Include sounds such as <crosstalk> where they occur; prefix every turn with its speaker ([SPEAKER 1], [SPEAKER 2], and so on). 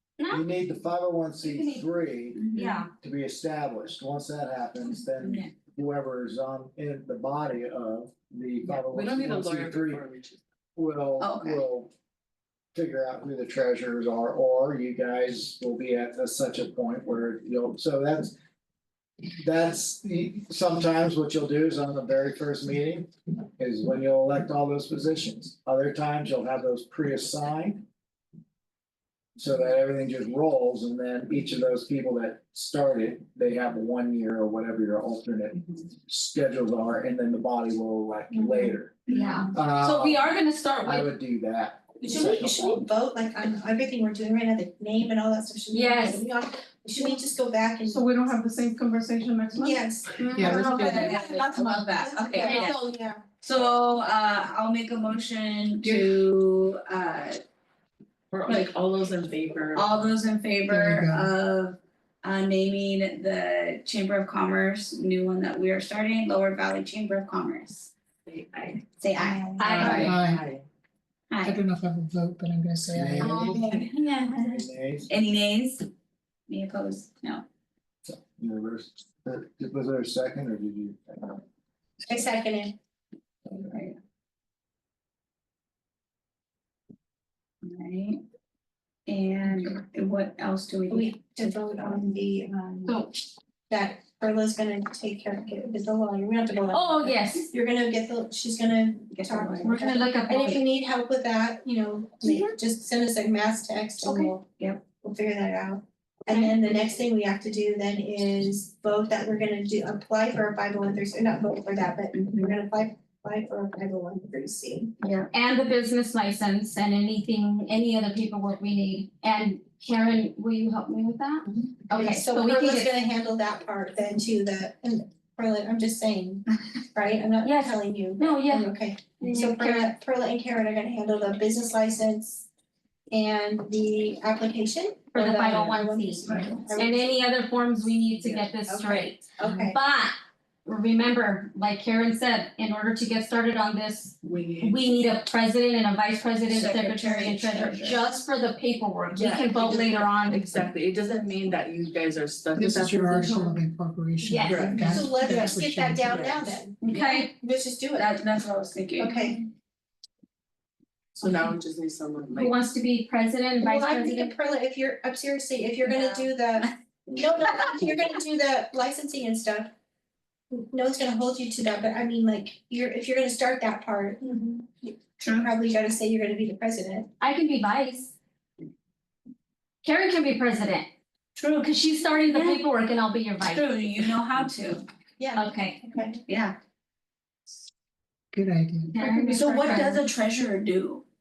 [SPEAKER 1] You need the five oh one C three
[SPEAKER 2] Yeah,
[SPEAKER 1] to be established. Once that happens, then
[SPEAKER 3] Okay.
[SPEAKER 1] whoever is on in the body of the five oh
[SPEAKER 4] We don't need a
[SPEAKER 1] one C
[SPEAKER 4] lawyer
[SPEAKER 1] three
[SPEAKER 4] before we choose.
[SPEAKER 1] will
[SPEAKER 3] Oh, okay.
[SPEAKER 1] will figure out who the treasurers are, or you guys will be at a- such a point where you'll, so that's that's the- sometimes what you'll do is on the very first meeting is when you'll elect all those positions. Other times you'll have those pre-assigned so that everything just rolls and then each of those people that started, they have one year or whatever your alternate
[SPEAKER 2] Mm-hmm.
[SPEAKER 1] schedules are, and then the body will elect later.
[SPEAKER 2] yeah.
[SPEAKER 1] Uh,
[SPEAKER 2] Mm-hmm. So we are gonna start
[SPEAKER 1] I
[SPEAKER 2] with,
[SPEAKER 1] would do that.
[SPEAKER 5] Should we, should we vote like on everything we're doing right now, the name and all that stuff, should we?
[SPEAKER 2] Yes.
[SPEAKER 5] we all- Should we just go back and?
[SPEAKER 6] So we don't have the same conversation next month?
[SPEAKER 5] Yes.
[SPEAKER 4] Yeah, let's do
[SPEAKER 3] Okay,
[SPEAKER 4] that.
[SPEAKER 3] yeah, I love that, okay,
[SPEAKER 2] Okay,
[SPEAKER 3] yeah.
[SPEAKER 2] so-
[SPEAKER 5] Yeah.
[SPEAKER 3] So uh I'll make a motion to uh
[SPEAKER 4] We're like all those in favor.
[SPEAKER 3] All those in favor of uh naming the Chamber of Commerce, new one that we are starting, Lower Valley Chamber of Commerce.
[SPEAKER 4] Say aye.
[SPEAKER 3] Say aye.
[SPEAKER 2] I,
[SPEAKER 4] Aye.
[SPEAKER 7] I don't know if I would vote, but I'm gonna say aye.
[SPEAKER 5] Um,
[SPEAKER 1] Nay,
[SPEAKER 3] Yeah.
[SPEAKER 1] nay,
[SPEAKER 3] Any nays? Any opposed? No.
[SPEAKER 1] universe, Uh, was there a second or did you?
[SPEAKER 5] I second it.
[SPEAKER 3] Alright. Alright. And what else do we need?
[SPEAKER 5] We to vote on the um
[SPEAKER 3] Oh.
[SPEAKER 2] So-
[SPEAKER 5] that Carla's gonna take care of it with the lawyer, we don't have to go. on.
[SPEAKER 2] oh, yes.
[SPEAKER 5] You're gonna get the, she's gonna
[SPEAKER 3] Get
[SPEAKER 5] talk.
[SPEAKER 3] the lawyer.
[SPEAKER 2] We're gonna look up.
[SPEAKER 5] And if you need help with that, you know,
[SPEAKER 2] Mm-hmm.
[SPEAKER 5] ma- just send us a mass text and
[SPEAKER 3] Okay.
[SPEAKER 5] we'll
[SPEAKER 3] Yep.
[SPEAKER 5] we'll figure that out. And then the next thing we have to do then is vote that we're gonna do, apply for a five oh one three, not vote for that, but
[SPEAKER 3] Mm-hmm.
[SPEAKER 5] we're gonna apply apply for a five oh one three C.
[SPEAKER 2] and the business license and anything, any other paperwork we need. And Karen, will you help me with that? Okay, Mm-hmm. so we can
[SPEAKER 5] Carla's
[SPEAKER 2] get,
[SPEAKER 5] gonna handle that part then too, the, and Carla, I'm
[SPEAKER 2] <laughs>
[SPEAKER 5] just saying, right, I'm not
[SPEAKER 2] Yes.
[SPEAKER 5] telling you. Oh,
[SPEAKER 2] no, yeah.
[SPEAKER 5] Okay,
[SPEAKER 2] Mm-hmm.
[SPEAKER 5] so Perla, Perla and Karen are gonna handle the business license and the application.
[SPEAKER 2] For the
[SPEAKER 5] or
[SPEAKER 2] 501c. And any other forms we need to get this
[SPEAKER 5] Okay.
[SPEAKER 2] straight.
[SPEAKER 5] Okay,
[SPEAKER 2] But remember, like Karen said, in order to get started on this,
[SPEAKER 4] We
[SPEAKER 2] we
[SPEAKER 4] need.
[SPEAKER 2] need a president and a vice president,
[SPEAKER 3] Secretary,
[SPEAKER 2] secretary and treasurer,
[SPEAKER 3] treasurer.
[SPEAKER 2] just for the paperwork. We
[SPEAKER 4] Yeah,
[SPEAKER 2] can vote
[SPEAKER 4] just-
[SPEAKER 2] later on.
[SPEAKER 4] Exactly, it doesn't mean that you guys are stuck with
[SPEAKER 7] This
[SPEAKER 4] that
[SPEAKER 7] is your
[SPEAKER 4] position.
[SPEAKER 7] arsenal of incorporation.
[SPEAKER 2] Yes.
[SPEAKER 4] Correct.
[SPEAKER 7] That's-
[SPEAKER 5] so let's
[SPEAKER 7] that's
[SPEAKER 5] just
[SPEAKER 7] what
[SPEAKER 5] get
[SPEAKER 7] you
[SPEAKER 5] that down
[SPEAKER 7] do.
[SPEAKER 5] now then,
[SPEAKER 2] Okay,
[SPEAKER 5] let's just do it,
[SPEAKER 3] That that's what I was thinking.
[SPEAKER 5] okay.
[SPEAKER 4] So now we just need someone
[SPEAKER 2] who
[SPEAKER 4] like,
[SPEAKER 2] wants to be president,
[SPEAKER 5] Well,
[SPEAKER 2] vice
[SPEAKER 5] I'm
[SPEAKER 2] president?
[SPEAKER 5] thinking Perla, if you're, i seriously, if you're
[SPEAKER 3] No.
[SPEAKER 5] gonna do the, no, no, if you're gonna do the licensing and stuff. No one's gonna hold you to that, but I mean, like, you're, if you're gonna start that part, you probably gotta say you're gonna be the president.
[SPEAKER 2] I can be vice. Karen can be president,
[SPEAKER 3] True.
[SPEAKER 2] because she's starting the
[SPEAKER 3] Yeah.
[SPEAKER 2] paperwork and I'll be your vice.
[SPEAKER 3] True, you know how to,
[SPEAKER 5] Yeah.
[SPEAKER 2] Okay.
[SPEAKER 5] Okay.
[SPEAKER 3] yeah.
[SPEAKER 7] Good idea.
[SPEAKER 2] Karen is
[SPEAKER 3] So
[SPEAKER 2] our
[SPEAKER 3] what does
[SPEAKER 2] president.
[SPEAKER 3] a treasurer do?